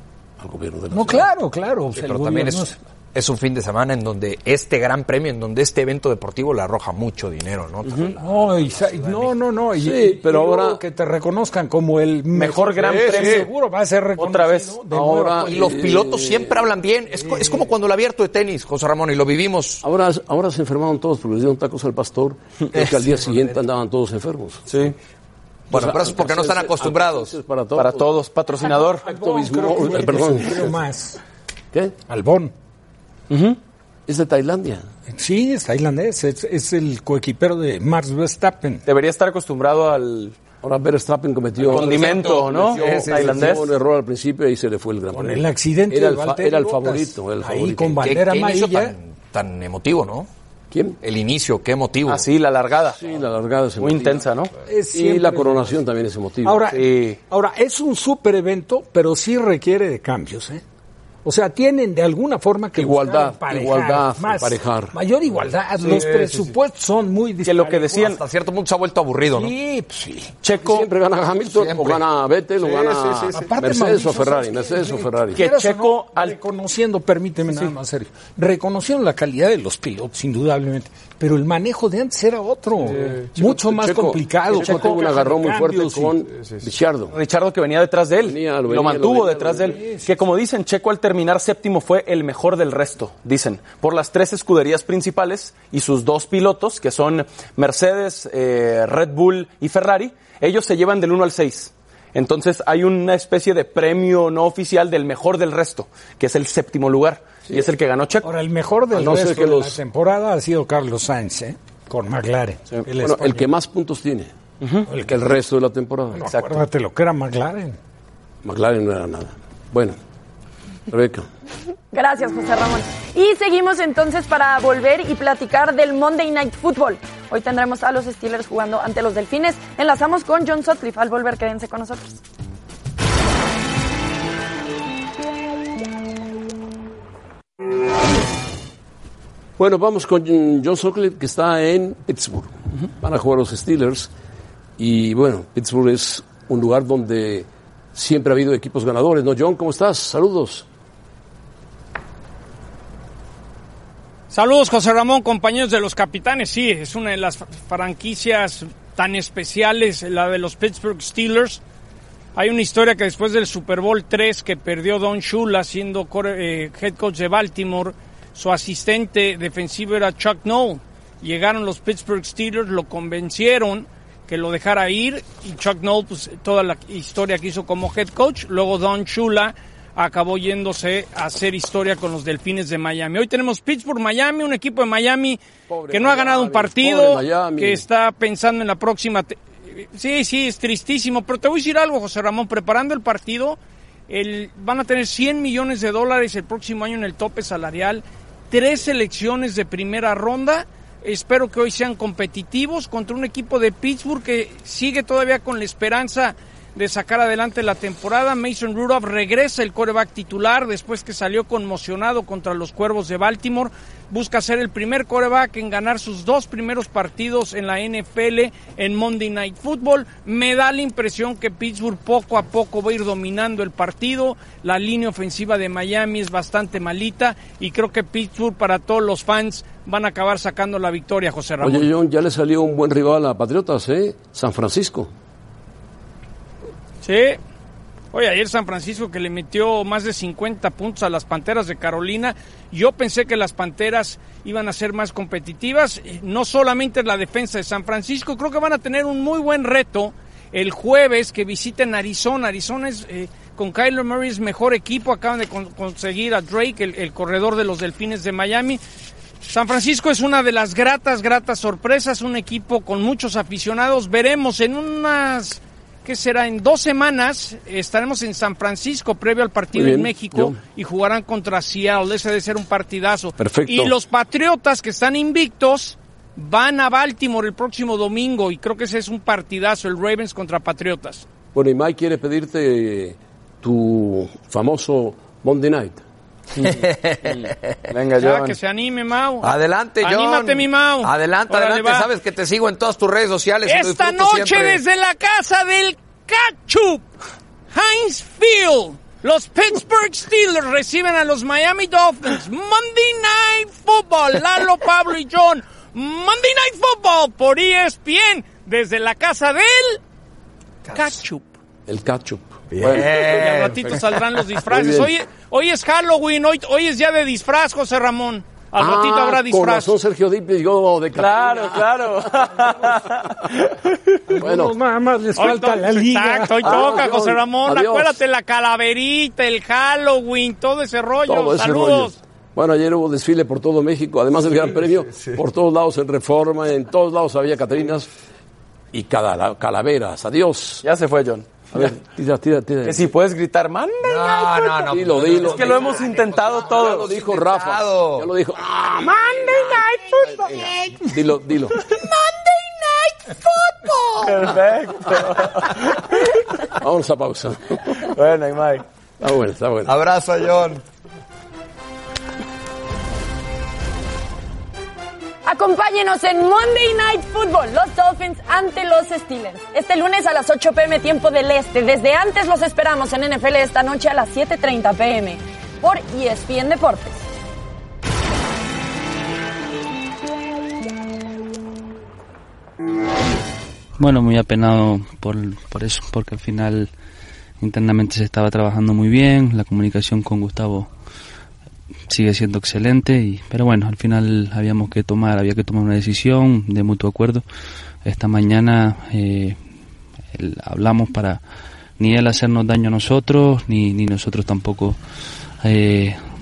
al gobierno de la No, ciudad. claro, claro. o sea, el Pero también gobierno es, es un fin de semana en donde este gran premio, en donde este evento deportivo le arroja mucho dinero, ¿no? No, y sa- no, no, no. y- Sí, y pero luego ahora- que te reconozcan como el Mejor Gran Sí, Premio. seguro va a ser reconocido. Otra vez. de nuevo. Ahora, Ah, Y los eh, pilotos siempre hablan bien. Es, co- es como cuando el abierto de tenis, José Ramón, y lo vivimos. Ahora, ahora se enfermaron todos porque les dieron tacos al pastor. Creo que al día siguiente andaban todos enfermos. Sí. Bueno, pero ah, eso es porque no pues, están acostumbrados. Entonces, Para todos. Para todos, patrocinador. Albón, creo que Bismol, fue el que perdón. sufrió más. ¿Qué? Albón. Es de Tailandia. Sí, es tailandés. Es, es el coequipero de Max Verstappen. Debería estar acostumbrado al Ahora Verstappen cometió. condimento, ¿no? cometió- Tailandés. cometió un error al principio y se le fue el gran Con premio. el accidente Era el, de fa- Valtteri era el Bottas. favorito. Era el Ahí favorito. con ¿Qué, Bandera qué inicio amarilla. tan, tan emotivo, ¿no? ¿Quién? El inicio, qué emotivo. Así, la largada. Sí, la largada es Muy emotiva. intensa, ¿no? Es Y la siempre- coronación también es emotiva. Ahora, Sí. ahora, es un super evento, pero sí requiere de cambios, ¿eh? O sea, tienen de alguna forma que Igualdad, buscar emparejar igualdad, más, emparejar. mayor igualdad. Los presupuestos son muy Que lo que disparejos. decían, Hasta cierto punto se ha vuelto aburrido, ¿no? Sí, pues sí. Checo, Siempre gana Hamilton o Siempre. gana Vettel o gana Aparte, Mercedes Mauricio, o Ferrari. ¿sabes Mercedes qué? o Ferrari. ¿Qué? Que Quieras o Checo no, al- reconociendo, permíteme nada más, Sergio, reconociendo la calidad de los pilotos, indudablemente, pero el manejo de antes era otro, mucho más Checo- complicado. Checo con tuvo un caja de agarrón muy fuerte cambios y- con Richardo. Richardo que venía detrás de él, Venía, lo lo, venía, lo mantuvo venía, detrás lo de él. Que como dicen, Checo al terminar séptimo fue el mejor del resto, dicen, por las tres escuderías principales y sus dos pilotos, que son Mercedes, eh, Red Bull y Ferrari, ellos se llevan del 1 al 6. Entonces hay una especie de premio no oficial del mejor del resto, que es el séptimo lugar, y es el que ganó Checo. Ahora, el mejor A del no ser resto que de los- la temporada ha sido Carlos Sainz, ¿eh? con McLaren. El Bueno, el español. que más puntos tiene. El que el resto de la temporada. No, acuérdate lo que era McLaren. McLaren no era nada. Bueno, Rebeca. Gracias, José Ramón. Y seguimos entonces para volver y platicar del Monday Night Football. Hoy tendremos a los Steelers jugando ante los Delfines. Enlazamos con John Sutcliffe. Al volver, quédense con nosotros. Bueno, vamos con John Sockley, que está en Pittsburgh. Van a jugar los Steelers. Y bueno, Pittsburgh es un lugar donde siempre ha habido equipos ganadores. ¿No, John? ¿Cómo estás? Saludos. Saludos, José Ramón, compañeros de los capitanes. Sí, es una de las franquicias tan especiales, la de los Pittsburgh Steelers. Hay una historia que después del Super Bowl 3 que perdió Don Shula siendo core- eh, head coach de Baltimore, su asistente defensivo era Chuck Noll. Llegaron los Pittsburgh Steelers, lo convencieron que lo dejara ir y Chuck Noll, pues toda la historia que hizo como head coach. Luego Don Shula acabó yéndose a hacer historia con los Delfines de Miami. Hoy tenemos Pittsburgh, Miami, un equipo de Miami que no ha ganado un partido, pobre Miami. que está pensando en la próxima. te- Sí, sí, es tristísimo, pero te voy a decir algo, José Ramón, preparando el partido, el- van a tener 100 millones de dólares el próximo año en el tope salarial, tres selecciones de primera ronda. Espero que hoy sean competitivos contra un equipo de Pittsburgh que sigue todavía con la esperanza de sacar adelante la temporada. Mason Rudolph regresa el coreback titular después que salió conmocionado contra los Cuervos de Baltimore. Busca ser el primer coreback en ganar sus dos primeros partidos en la NFL en Monday Night Football. Me da la impresión que Pittsburgh poco a poco va a ir dominando el partido. La línea ofensiva de Miami es bastante malita y creo que Pittsburgh para todos los fans van a acabar sacando la victoria, José Ramón. Oye, John, ya le salió un buen rival a Patriotas, ¿eh? San Francisco. Sí. Oye, ayer San Francisco que le metió más de 50 puntos a las Panteras de Carolina. Yo pensé que las Panteras iban a ser más competitivas. Eh, No solamente la defensa de San Francisco, creo que van a tener un muy buen reto el jueves que visiten Arizona. Arizona es, eh, con Kyler Murray es mejor equipo. Acaban de con- conseguir a Drake, el- el corredor de los Delfines de Miami. San Francisco es una de las gratas, gratas sorpresas, un equipo con muchos aficionados. Veremos en unas, ¿qué será? En dos semanas estaremos en San Francisco previo al partido Muy bien, en México yo. y jugarán contra Seattle. Ese debe ser un partidazo. Perfecto. Y los Patriotas que están invictos van a Baltimore el próximo domingo y creo que ese es un partidazo, el Ravens contra Patriotas. Bueno, y Mike quiere pedirte tu famoso Monday Night. Venga, Ya, John. que se anime, Mau. Adelante, John. Anímate, mi Mau. Adelante, Órale, adelante. va. Sabes que te sigo en todas tus redes sociales. y lo Esta disfruto noche siempre. desde la casa del Ketchup, Heinz Field, los Pittsburgh Steelers reciben a los Miami Dolphins. Monday Night Football, Lalo, Pablo y John. Monday Night Football por E ESPN desde la casa del Ketchup. El ketchup. Y al ratito saldrán los disfraces. Muy bien. Hoy, hoy es Halloween, hoy, hoy es día de disfraz, José Ramón. Al ratito Ah, habrá Con disfraz. razón, Sergio Dip llegó de Claro, claro. Catrina. Bueno, No, nada más les Hoy falta to- la liga. Exacto, hoy Ah, toca, John, José Ramón. adiós. Acuérdate, la calaverita, el Halloween, todo ese rollo. todo ese rollo. Saludos. Bueno, ayer hubo desfile por todo México, además del Gran Premio, por todos lados en Reforma, en todos lados había Catrinas y cada, calaveras. Adiós. ya se fue, John. A ver, tira, tira, tira. Que si puedes gritar, man. No, no, no. Dilo, dilo. Es que lo hemos intentado Ya lo todo. dijo Rafa. Ya lo dijo. ¡Ah, Monday Night Football. Dilo, dilo. Perfecto. Vamos a pausa. Bueno, y Mike. Está bueno, está Ah. bueno. Abrazo, John. Acompáñenos en Monday Night Football, los Dolphins ante los Steelers. Este lunes a las 8 pm tiempo del Este. Desde antes los esperamos en NFL esta noche a las 7.30 pm por E ESPN Deportes. Bueno, muy apenado por, por eso, porque al final internamente se estaba trabajando muy bien, la comunicación con Gustavo sigue siendo excelente, y, pero bueno, al final habíamos que tomar, había que tomar una decisión de mutuo acuerdo. Esta mañana eh, el- hablamos para ni él hacernos daño a nosotros, ni, ni nosotros tampoco eh,